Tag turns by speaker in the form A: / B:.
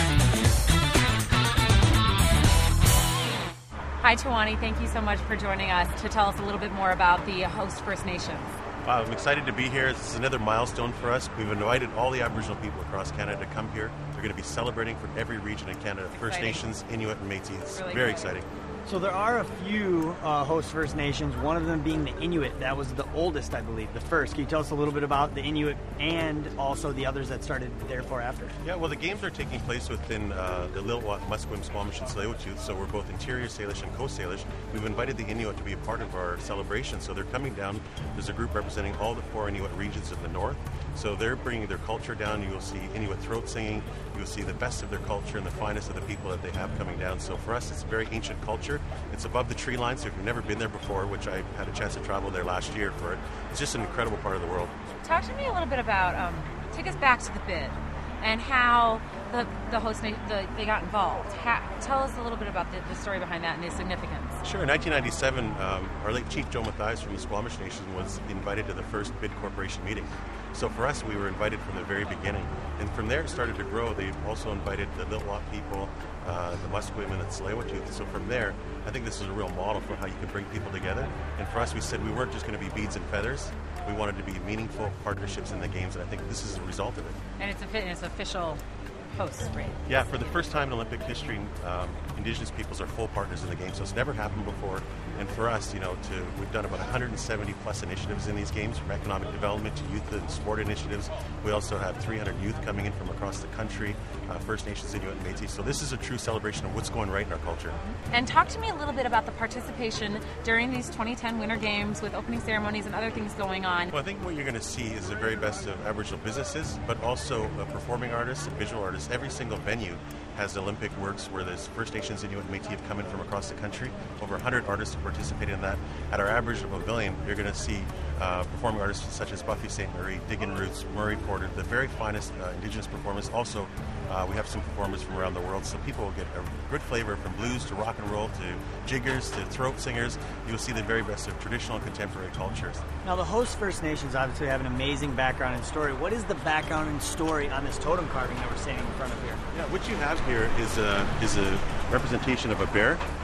A: Hi, Tewanee. Thank you so much for joining us to tell us a little bit more about the host First Nations.
B: Wow, I'm excited to be here. This is another milestone for us. We've invited all the Aboriginal people across Canada to come here. They're going to be celebrating from every region in Canada First
A: Exciting.
B: Nations, Inuit, and Metis. It's
A: Really
B: very
A: cool.
B: exciting.
C: So there are a few uh, host First Nations. One of them being the Inuit. That was the oldest, I believe, the first. Can you tell us a little bit about the Inuit and also the others that started therefore after?
B: Yeah, well, the games are taking place within uh, the Lilwat, Musqueam, Squamish, and Tsleil-Waututh, so we're both interior Salish and Coast Salish. We've invited the Inuit to be a part of our celebration, so they're coming down. There's a group representing all the four Inuit regions of the north, so they're bringing their culture down. You will see Inuit throat singing. You will see the best of their culture and the finest of the people that they have coming down. So for us, it's a very ancient culture. It's above the tree line, so if you've never been there before, which I had a chance to travel there last year for it, it's just an incredible part of the world.
A: Talk to me a little bit about, um, take us back to the bid and how the, the host, the, they got involved. Ha- tell us a little bit about the, the story behind that and the significance.
B: Sure. In 1997, um, our late Chief Joe Mathias from the Squamish Nation was invited to the first Bid Corporation meeting. So for us, we were invited from the very beginning. And from there, it started to grow. They also invited the Lilwat people, uh, the Musqueam, and the tsleil So from there, I think this is a real model for how you can bring people together. And for us, we said we weren't just going to be beads and feathers. We wanted to be meaningful partnerships in the games, and I think this is a result of it.
A: And it's, a, it's official host, right?
B: Yeah, for the first time in Olympic history, um, Indigenous peoples are full partners in the game, so it's never happened before. And for us, you know, to we've done about 170 plus initiatives in these games, from economic development to youth and sport initiatives. We also have 300 youth coming in from across the country, uh, First Nations, Inuit, and Métis. So this is a true celebration of what's going right in our culture.
A: And talk to me a little bit about the participation during these 2010 Winter Games with opening ceremonies and other things going on.
B: Well, I think what you're going to see is the very best of Aboriginal businesses, but also uh, performing artists and visual artists. Every single venue has Olympic works where there's First Nations, Inuit, and Métis have come in from across the country. Over 100 artists have participated in that. At our Aboriginal Pavilion, you're going to see uh, performing artists such as Buffy St. Marie, Digging Roots, Murray Porter, the very finest uh, Indigenous performers. Also, uh, we have some performers from around the world, so people will get a good flavor from blues to rock and roll to jiggers to throat singers. You'll see the very best of traditional and contemporary cultures.
C: Now, the host First Nations obviously have an amazing background and story. What is the background and story on this totem carving that we're standing in front of here?
B: Yeah, what you have here is a is a representation of a bear,